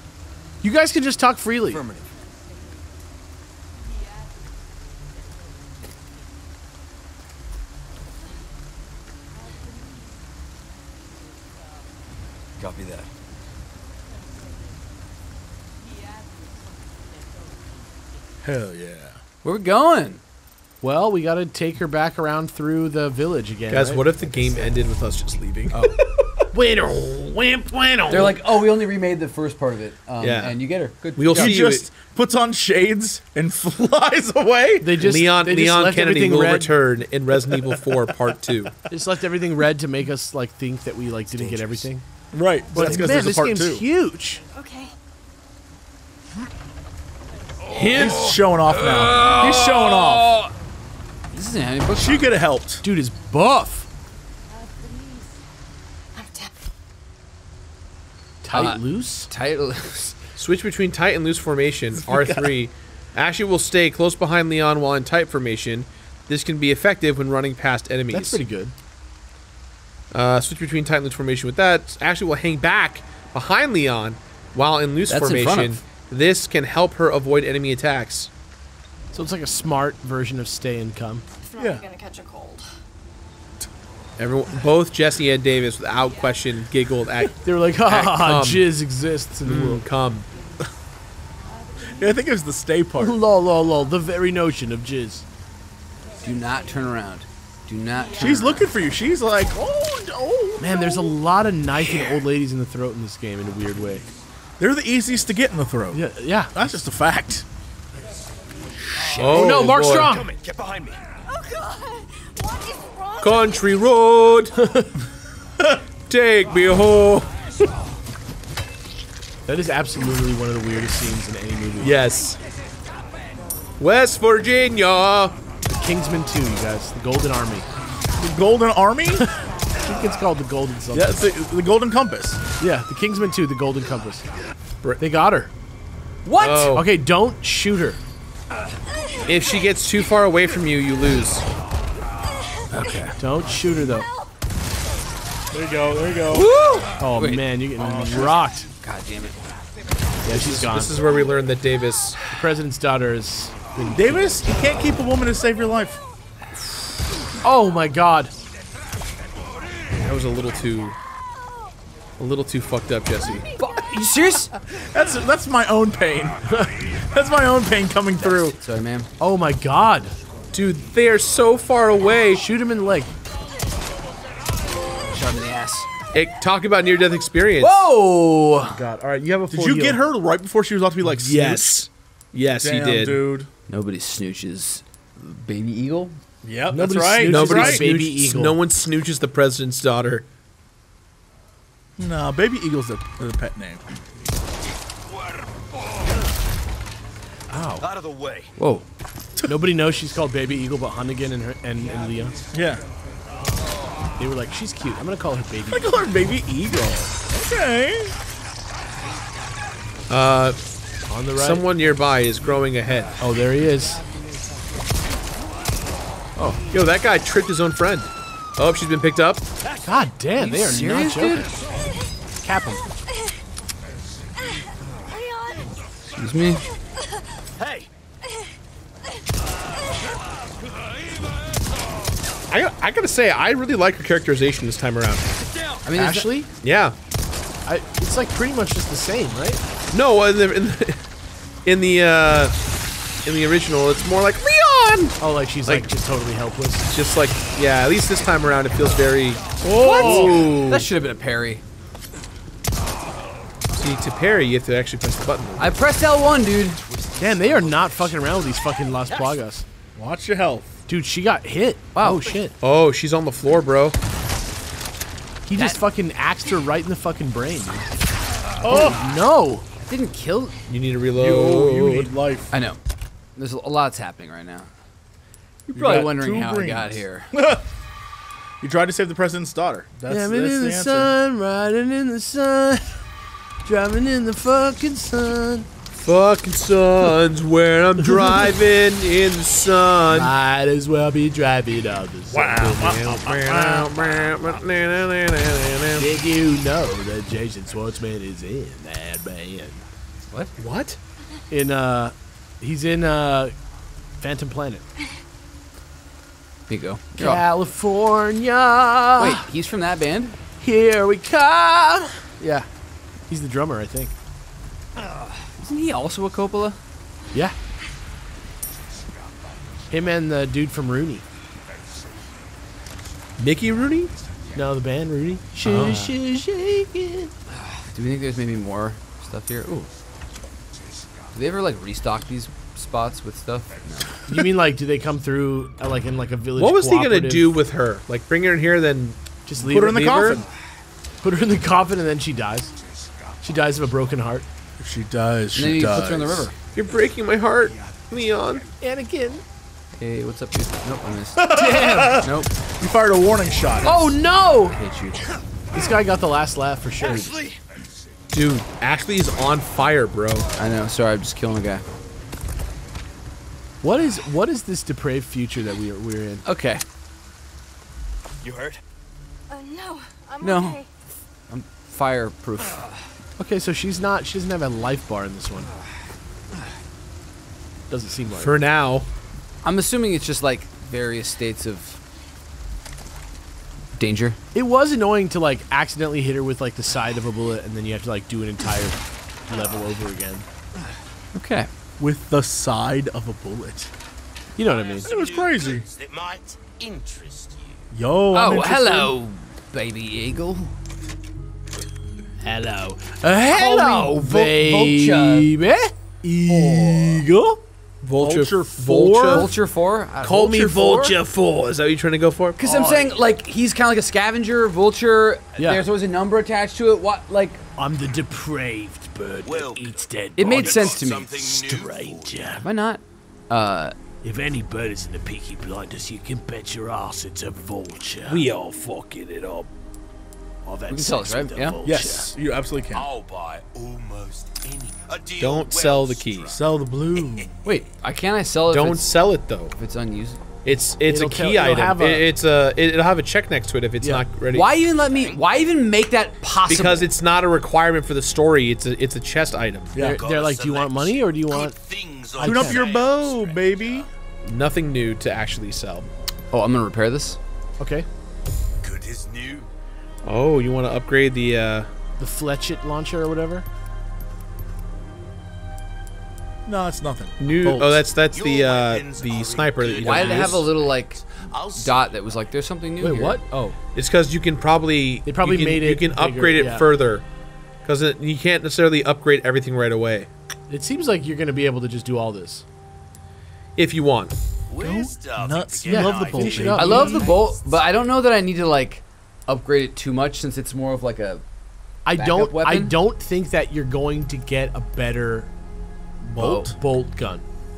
You guys can just talk freely. Hell yeah. Where we going? Well, we got to take her back around through the village again. Guys, right? what if the game ended with us just leaving? Oh. Winner, wimp, winner. They're like, oh, we only remade the first part of it. Um, Yeah. And you get her. Good. We'll job. see He you. just puts on shades and flies away. they just Leon they Leon left Kennedy will red. return in Resident Evil 4 Part 2. They just left everything red to make us like think that we like didn't get everything. Right. But that's man, because there's a this game's two. huge. Okay. He's showing off now. He's showing off. This isn't any book. She could have helped. Dude is buff. I'm dead. Tight Uh, loose. title. Switch between tight and loose formation, R3. Ashley will stay close behind Leon while in tight formation. This can be effective when running past enemies. That's pretty good. Uh, switch between tight and loose formation with that. Ashley will hang back behind Leon while in loose That's in front formation. of. This can help her avoid enemy attacks. So it's like a smart version of stay and come. I'm Yeah. not gonna catch a cold. Everyone, both Jesse and Davis, without question, giggled at They were like, ha ha ha, jizz exists in the "Mm, world. come. Yeah, I think it was the stay part. lol lol lol. The very notion of jizz. Do not turn around. Do not turn She's around. looking for you. She's like, oh, oh Man, there's a lot of knifing old ladies in the throat in this game in a weird way. They're the easiest to get in the throat. Yeah, yeah. That's just a fact. Oh, no, Mark boy. Strong. Get behind me. Oh god! What is wrong? Country road. Take me home. That is absolutely one of the weirdest scenes in any movie. Yes. West Virginia. The Kingsman 2, you guys. The Golden Army. The Golden Army? I think it's called the Golden something. yeah, the, the Golden Compass. Yeah, the Kingsman 2, the Golden Compass. They got her. What? Oh. Okay, don't shoot her. If she gets too far away from you, you lose. Okay. Don't shoot her though. There you go. There you go. Oh Wait. man, you're getting oh, rocked. God damn it. Yeah, she's gone. This is where we learned that Davis. the president's daughter is. Davis, you can't keep a woman to save your life. Oh my god. That was a little too. A little too fucked up, Jesse. Are you serious? That's that's my own pain. that's my own pain coming through. Sorry, ma'am. Oh my god. Dude, they are so far away. Shoot him in the leg. Shot in the ass. It, talk about near-death experience. Whoa! God. All right, you have a Did you heal. get her right before she was about to be like Yes. Yes, Damn, he did. dude. Nobody snooches baby eagle. Yep, Nobody that's right. snooches Nobody Right. right. Baby eagle. No one snooches the president's daughter. No, baby eagle's the, the pet name. Out of the way. Whoa. Nobody knows she's called Baby Eagle, but Hunnigan and her and, and Leon. Yeah. They were like, she's cute. I'm gonna call her Baby. I call her baby eagle. Okay. Uh, On the right. someone nearby is growing a head. Oh, there he is. Oh, yo, that guy tricked his own friend. Oh, she's been picked up. God damn, they are not serious, joking. dude? cap him. Leon! Excuse me. Hey. I, I gotta say, I really like her characterization this time around. I mean, is that- Ashley, Yeah. I, it's like pretty much just the same, right? No, in the in the, in the, uh, in the original, it's more like Leon. Oh, like she's like, Like- just totally helpless. Just like yeah, at least this time around, it feels very. Oh, that should have been a parry. See, to parry, you have to actually press the button. I pressed L1, dude. damn! They are not fucking around with these fucking Las Plagas. Watch your health. Dude, she got hit. Wow. Oh shit. Oh, she's on the floor, bro. He just fucking axed her right in the fucking brain. Dude. Oh no! Didn't kill. You need to Oh, reload. You, you need life. I know. There's a lot's happening right now. You're probably got wondering two how I got here. You tried to save the president's daughter. That's, Driving that's in the the, sun, riding in the sun, driving in the fucking sun. Fucking sun's where I'm driving in the sun. Might as well be driving on the sun. Did you know that Jason Schwartzman is in that band? What? What? In uh, he's in uh, Phantom Planet. Here you go. You're off. California. Wait, he's from that band? here we come. Yeah, he's the drummer, I think. Isn't he also a Coppola? Yeah. Him and the dude from Rooney. Mickey Rooney? No, the band Rooney. Oh. Sh- sh- Do we think there's maybe more stuff here? Ooh. Do they ever like restock these spots with stuff? No. You mean like, do they come through uh, like in like a village? What was he gonna do with her? Like bring her in here, then Just leave Put her in the leave her? coffin. Put her in the coffin and then she dies. She dies of a broken heart. If She does. And then She he does. puts her in the river. you're breaking my heart, Leon. Anakin. Hey, what's up, dude? Nope, I missed. Damn. Nope. You fired a warning shot. Oh no! I Hate you. This guy got the last laugh for sure. Ashley. Dude, Ashley is on fire, bro. I know. Sorry, I'm just killing a guy. What is what is this depraved future that we are we're in? Okay. You hurt? Uh, no, I'm No. okay. Fireproof. Okay, so she's not. She doesn't have a life bar in this one. Doesn't seem like. For now. I'm assuming it's just like various states of danger. It was annoying to like accidentally hit her with like the side of a bullet, and then you have to like do an entire level over again. Okay. With the side of a bullet. You know what I mean? It was crazy. That might interest you. Yo. I'm Oh, hello, baby eagle. Hello. Uh, hello, Vul- baby. Eagle. Vulture, Vulture four. Vulture four. Uh, Call me? Vulture four. Is that what you're trying to go for? Because I'm saying like he's kind of like a scavenger, vulture. Yeah. There's always a number attached to it. What like? I'm the depraved bird Well, that eats dead It made sense to me. Something new. Stranger. Why not? Uh, If any bird is in the Peaky Blinders, you can bet your ass it's a vulture. We are fucking it up. I've had We can sell sex us, with right? a Yeah. vulture. Yes, you absolutely can. I'll buy almost any. A deal Don't well sell the struck. keys. Sell the blue. wait. I can't I sell it? Don't sell it though. if it's unused. It's it's It'll a tell- key it'll item. have It- a- it's a it'll have a check next to it if it's Yeah. not ready. Why even let me? Why even make that possible? Because it's not a requirement for the story. It's a it's a chest item. They're, they're like, do you want money or do you want? things I Tune up your bow, baby. Nothing new to actually sell. Oh, I'm gonna repair this. Okay, Good as new. Oh, you want to upgrade the? uh the Fletchet launcher or whatever. No, it's nothing. New. Bolts. Oh, that's that's the uh the sniper that you Why did it have a little like dot that was like there's something new? Wait, here. what? Oh, It's because you can probably They probably you can, made it you can bigger, upgrade it yeah. further because you can't necessarily upgrade everything right away it seems like you're gonna be able to just do all this. if you want. We're nuts. to You get love the bolt, Finish it baby. up. I love the bolt, but I don't know that I need to like upgrade it too much since it's more of like a. I don't. I don't think that you're going to get a better Bolt? Oh. bolt gun.